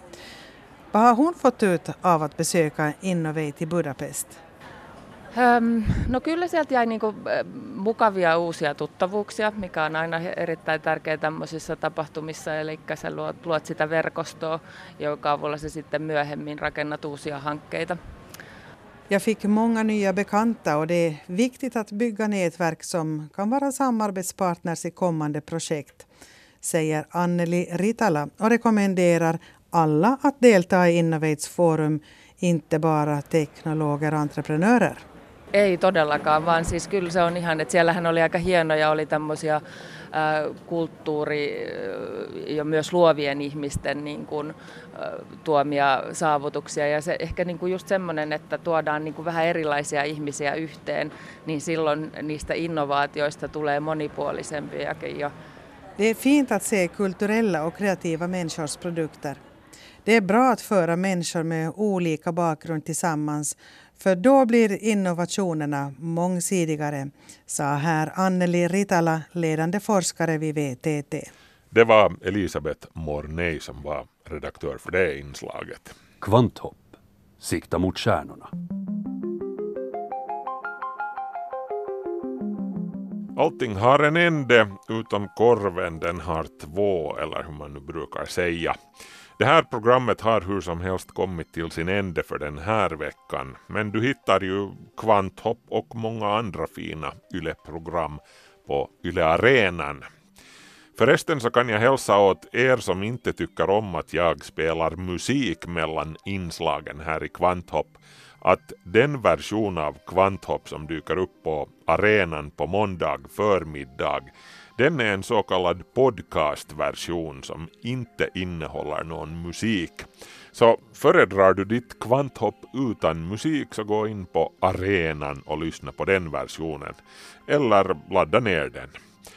Vad har hon fått ut av att besöka Innovate i Budapest? Öm, no kyllä sieltä jäi niinku mukavia uusia tuttavuuksia, mikä on aina erittäin tärkeää tämmöisissä tapahtumissa, eli sä luot, luot sitä verkostoa, joka avulla sä sitten myöhemmin rakennat uusia hankkeita. Jag fick många nya bekanta och det är viktigt att bygga nätverk som kan vara samarbetspartners i kommande projekt, säger Anneli Ritala och rekommenderar alla att delta i Innovates Forum, inte bara teknologer och entreprenörer. Ei todellakaan, vaan siis kyllä se on ihan, että siellähän oli aika hienoja, oli tämmöisiä kulttuuri- ja myös luovien ihmisten niin kuin, tuomia saavutuksia. Ja se ehkä niin kuin just semmoinen, että tuodaan niin kuin vähän erilaisia ihmisiä yhteen, niin silloin niistä innovaatioista tulee monipuolisempiakin. Ja Det är fint att se kulturella och kreativa människors produkter. Det är bra att föra människor med olika bakgrund tillsammans för då blir innovationerna mångsidigare, sa här Anneli Ritala, ledande forskare vid VTT. Det var Elisabeth Morney som var redaktör för det inslaget. Kvanthopp. Sikta mot stjärnorna. Allting har en ände utom korven, den har två, eller hur man nu brukar säga. Det här programmet har hur som helst kommit till sin ände för den här veckan. Men du hittar ju Kvanthopp och många andra fina YLE-program på YLE Arenan. Förresten så kan jag hälsa åt er som inte tycker om att jag spelar musik mellan inslagen här i Kvanthopp att den version av Kvanthopp som dyker upp på arenan på måndag förmiddag den är en så kallad podcastversion som inte innehåller någon musik. Så föredrar du ditt kvanthopp utan musik så gå in på arenan och lyssna på den versionen. Eller ladda ner den.